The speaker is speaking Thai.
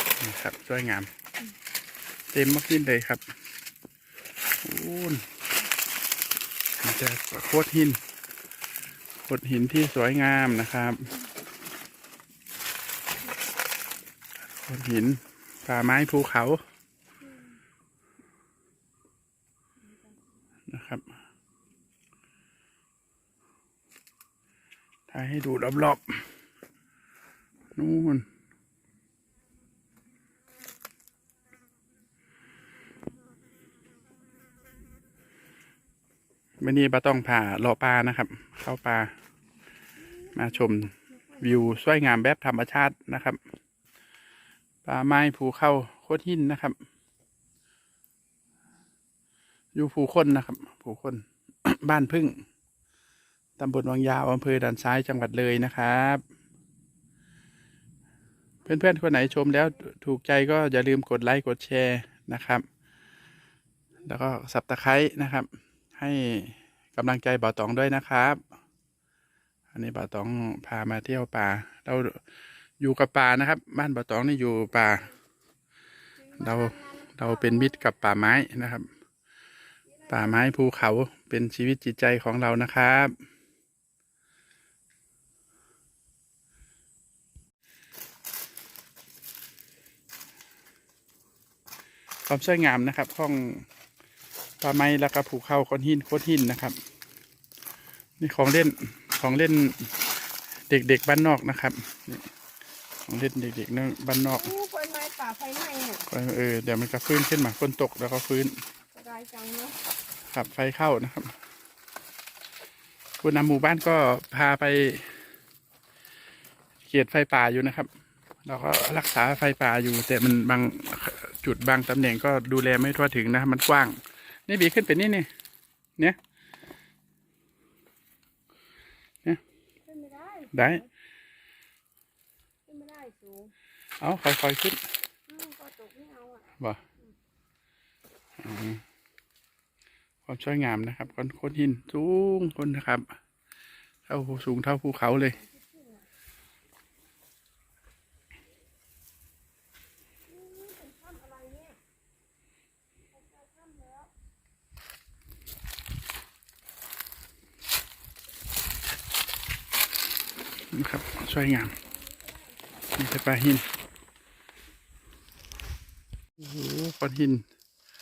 นี่ครับสวยงาม เต็มมากขึ้นเลยครับโอ้ นมีแต่โคตรหินโคตรหินที่สวยงามนะครับโคตรหินป่าไม้ภูเขานะครับถ่ายให้ดูรอบๆนู่น วันนี้ปาต้องผ่าเลาะปลานะครับ เข้าปลามาชมวิวสวยงามแบบธรรมชาตินะครับป่าไม้ภูเขาโคตรหินนะครับ อยู่ภูคนนะครับภูคนบ้านพึ่งตำบลวังยาวอำเภอด่านซ้ายจังหวัดเลยนะครับ เพื่อนๆคนไหนชมแล้วถูกใจก็อย่าลืมกดไลค์กดแชร์นะครับ แล้วก็สับตะไคร้นะครับ ให้กำลังใจบ่าวตองด้วยนะครับ อันนี้บ่าวตองพามาเที่ยวป่า เราอยู่กับป่านะครับ บ้านบ่าวตองนี่อยู่ป่า เราเราเป็นมิตรกับป่าไม้นะครับ ป่าไม้ภูเขาเป็นชีวิตจิตใจของเรานะครับ ความสวยงามนะครับของ ป่าไม้แล้วก็ภูเขาก้อนหินโคดหินนะครับ นี่ของเล่นของเล่นเด็กๆบ้านนอกนะครับนี่ของเล่นเด็กๆนะบ้านนอกโอ้กล้วยไม้ป่าไฟไหม้เนี่ยก็เออเดี๋ยวมันก็ฟื้นขึ้นมาฝนตกแล้วก็ฟื้นสบายจังเนาะขับไฟเข้านะครับผู้นำหมู่บ้านก็พาไปเขตไฟป่าอยู่นะครับ เราก็รักษาไฟป่าอยู่ แต่มันบางจุดบางตำแหน่งก็ดูแลไม่ทั่วถึงนะ มันกว้าง นี่บีขึ้นไปนี่นี่เนี่ยขึ้นไม่ได้ได้ขึ้นไม่ได้สูงเอาค่อยๆขึ้นอ้าวก็ตกไม่เอาอะบ่อืมความสวยงามนะครับก้อนโคนหินสูงคนนะครับ เท่าสูงเท่าภูเขาเลย เป็นถ้ำอะไรเนี่ยเป็นถ้ำแล้ว นะครับสวยงามมีแต่ปลาหินโอ้โหก้อนหิน